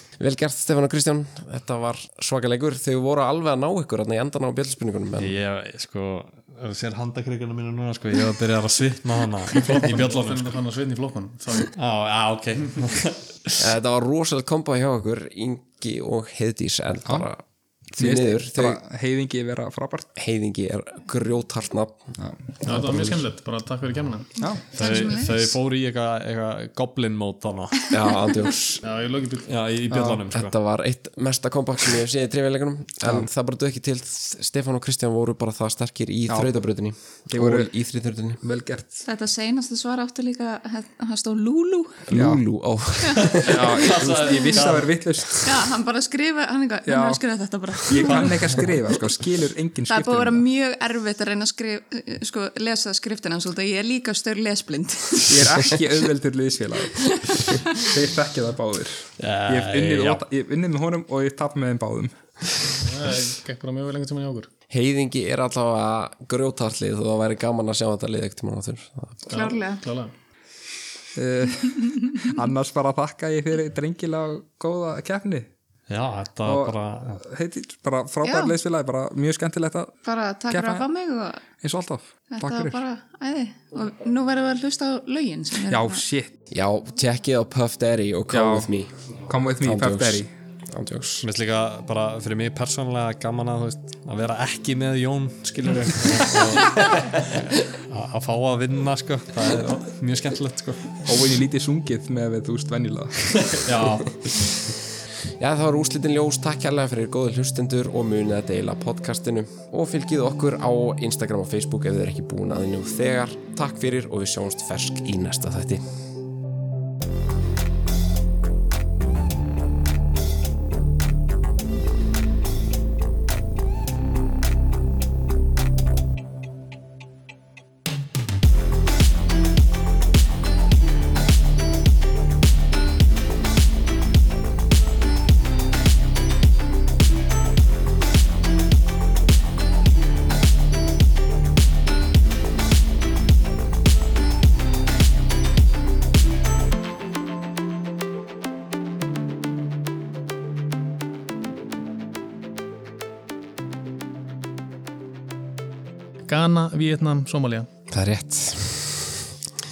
Vel gert Stefán og Kristján, þetta var svaka leikur þau voru alveg að ná ykkur þarna í endan á bjöldspunningunum en Ég, sko, ef þú sér handakrikana mínu núna, sko, ég var að byrja að svitna hana í bjöllunum, Þannig að fann að sveitn í flokkunum Sorry. Á, á, ok. þetta var rosalega kompa hjá ykkur Ingi og Hiddís en bara því miður þau bara heiðingi vera frábært heiðingi er grjótart nafn Já, þetta var mjög skemmtilegt, bara takk fyrir kemuna Já, Þau, þau fóru í eitthvað eitthva goblin mót hana já, andjóks Já, ég loki bíl já, í, í bjöllunum, sko. Þetta var eitt mesta kompakt sem ég hef séð í trefjarleikunum en það bara döð ekki til Stefán og Kristján voru bara það sterkir í þrautabröðinni Þeir og voru- í þriðþrautabröðinni vel gert Þetta seinasta svar áttu líka hann stóð Lulu Lúlú á Já, ég, þú veist, ég vissi að vera vittlust Já, hann bara skrifa, hann, eitthvað, Já. hann er að skrifa þetta bara Ég kann ekki að skrifa, sko, skilur engin um Það er búið að skriftir vera mjög erfitt að reyna að skrif, sko, lesa skriftina hans út að ég er líka stöður lesblind. Ég er ekki auðveldur liðsfélag Þeir þekkja það báðir Ég hef unnið, já. og- ég hef unnið með honum og ég tap með þeim báðum Það gekk bara mjög vel lengur tíma hjá okkur Heiðingi er allavega grjótartlið og það væri gaman að sjá þetta lið ekkert tíma áttur Klárlega. Klálega uh, Annars bara þakka ég fyrir drengilega góða keppni Já, þetta Og- var bara, heiti, bara frábært Já. liðsfélagi, bara mjög skemmtilegt að- Bara takk fyrir Keppa- að fá mig og eins og alltaf, þetta takk var fyrir bara æði. Og nú verðum við að hlusta á lögin sem er hérna. Já, shit, Já, tekkið á Puff Daddy og Come Já. With Me come with me, Pep Andjóks. Berry Andjóks mér finnst líka bara fyrir mig persónlega gaman að, þú veist, að vera ekki með Jón, skilur við. Og- að að fá að vinna, sko. Það er mjög skemmtilegt, sko. Óvinni lítið sungið með við, þú veist, venjulega Já, Já, það var úslitin ljós, takk hérlega fyrir góðu hlustendur og munið að deila podcastinu og fylgið okkur á Instagram og Facebook ef þið er ekki búin að þið nú þegar Takk fyrir og við sjáumst fersk í næsta þætti Ghana, Vietnam, Somalia Það er rétt